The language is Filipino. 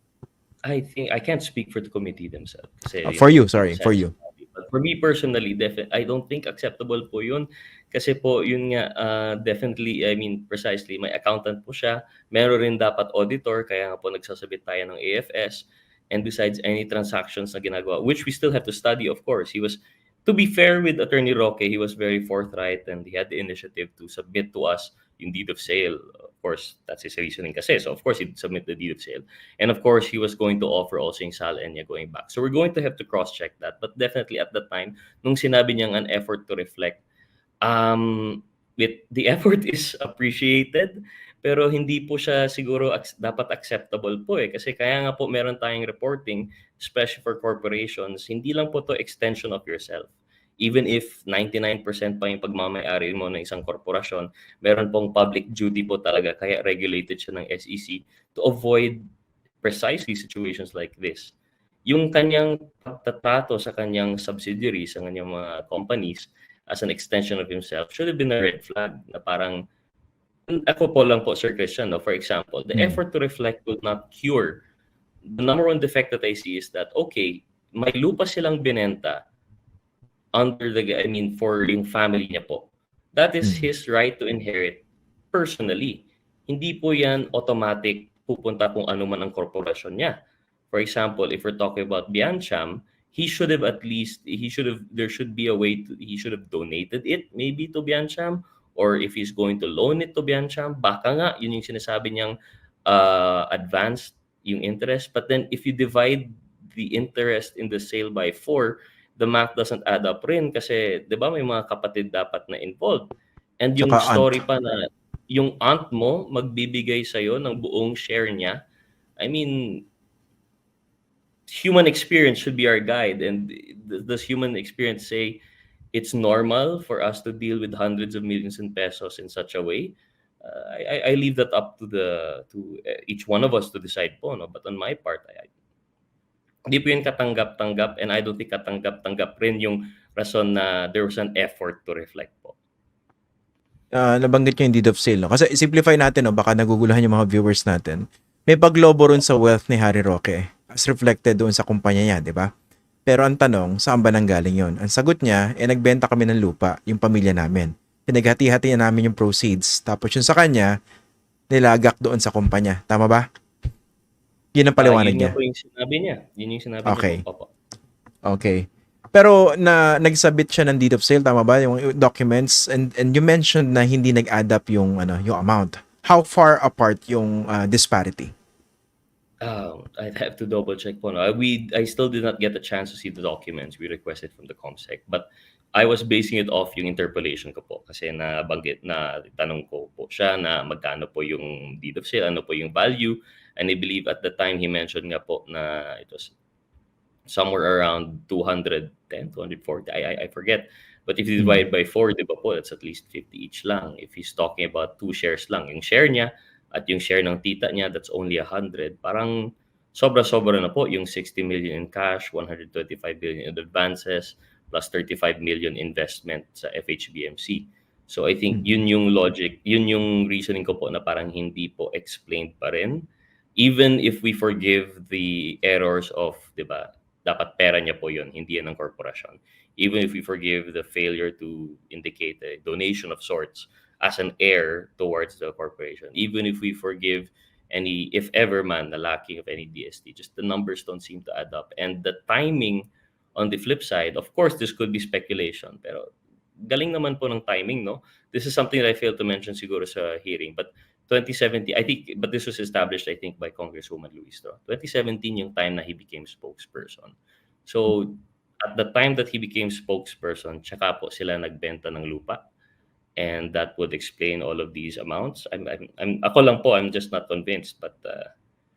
I think I can't speak for the committee themselves. Kasi, Uh, for you, sorry, for you. But for me personally, defi- I don't think acceptable po yun. Kasi po, yun nga, uh, definitely, I mean, precisely, may accountant po siya. Meron rin dapat auditor, kaya nga po nagsasabit tayo ng AFS. And besides any transactions na ginagawa, which we still have to study, of course. He was, to be fair with Attorney Roque, he was very forthright and he had the initiative to submit to us yung deed of sale. Of course, that's his reasoning kasi. So, of course, he'd submit the deed of sale. And of course, he was going to offer also yung Sal Enya going back. So, we're going to have to cross-check that. But definitely at that time, nung sinabi niyang an effort to reflect, um, with, the effort is appreciated, pero hindi po siya siguro dapat acceptable po eh. Kasi kaya nga po meron tayong reporting, especially for corporations, hindi lang po to extension of yourself even if 99% pa yung pagmamayari mo ng isang korporasyon, meron pong public duty po talaga, kaya regulated siya ng SEC to avoid precisely situations like this. Yung kanyang pagtatrato sa kanyang subsidiaries, sa kanyang mga companies, as an extension of himself, should have been a red flag na parang, ako po lang po, Sir Christian, no? for example, the Hmm. effort to reflect will not cure. The number one defect that I see is that, okay, may lupa silang binenta, under the I mean for yung family niya po. That is Mm. his right to inherit personally. Hindi po yan automatic pupunta kung ano man ang korporasyon niya. For example, if we're talking about Biancham, he should have at least he should have there should be a way to he should have donated it maybe to Biancham or if he's going to loan it to Biancham, baka nga yun yung sinasabi niyang uh, advanced yung interest. But then if you divide the interest in the sale by four, the math doesn't add up rin kasi 'di ba may mga kapatid dapat na involved. And yung aunt. story pa na yung aunt mo magbibigay sa ng buong share niya. I mean human experience should be our guide and does human experience say it's normal for us to deal with hundreds of millions in pesos in such a way? Uh, I, I- I leave that up to the to uh, each one of us to decide po no but on my part I, hindi po yun katanggap-tanggap and I don't think katanggap-tanggap rin yung rason na there was an effort to reflect po. Ah, nabanggit niyo yung deed of sale. No? Kasi simplify natin, no? baka naguguluhan yung mga viewers natin. May paglobo ron sa wealth ni Harry Roque as reflected doon sa kumpanya niya, di ba? Pero ang tanong, saan ba nanggaling yon? Ang sagot niya, eh nagbenta kami ng lupa, yung pamilya namin. Pinaghati-hati namin yung proceeds. Tapos yung sa kanya, nilagak doon sa kumpanya. Tama ba? Yun ang paliwanag Ah, yun niya. po yung sinabi niya. Yun yung sinabi Okay. niya. Opo. Okay. Pero na nagsabit siya ng deed of sale tama ba yung documents and and you mentioned na hindi nag-add up yung ano yung amount. How far apart yung uh, disparity? Um, I'd have to double check po. No? We, I still did not get a chance to see the documents we requested from the ComSec. But I was basing it off yung interpolation ko po. Kasi nabanggit na tanong ko po siya na magkano po yung deed of sale, ano po yung value. And I believe at the time he mentioned nga po na it was somewhere around 210, 240. I, I, I forget. But if you Hmm. divide by 4, di ba po, that's at least 50 each lang. If he's talking about two shares lang, yung share niya at yung share ng tita niya, that's only 100. Parang sobra-sobra na po yung 60 million in cash, 125 billion in advances, plus 35 million investment sa FHBMC. So I think Hmm. yun yung logic, yun yung reasoning ko po na parang hindi po explained pa rin. Even if we forgive the errors of, di ba, dapat pera niya po yun, hindi yan ng korporasyon. Even if we forgive the failure to indicate a donation of sorts as an heir towards the corporation. Even if we forgive any, if ever man, na lacking of any DST. Just the numbers don't seem to add up. And the timing on the flip side, of course, this could be speculation, pero galing naman po ng timing, no? This is something that I failed to mention siguro sa hearing, but 2017, I think, but this was established, I think, by Congresswoman Luistro. 2017 yung time na he became spokesperson. So, at the time that he became spokesperson, tsaka po sila nagbenta ng lupa. and that would explain all of these amounts. I'm, I'm, I'm, ako lang po, I'm just not convinced, but uh,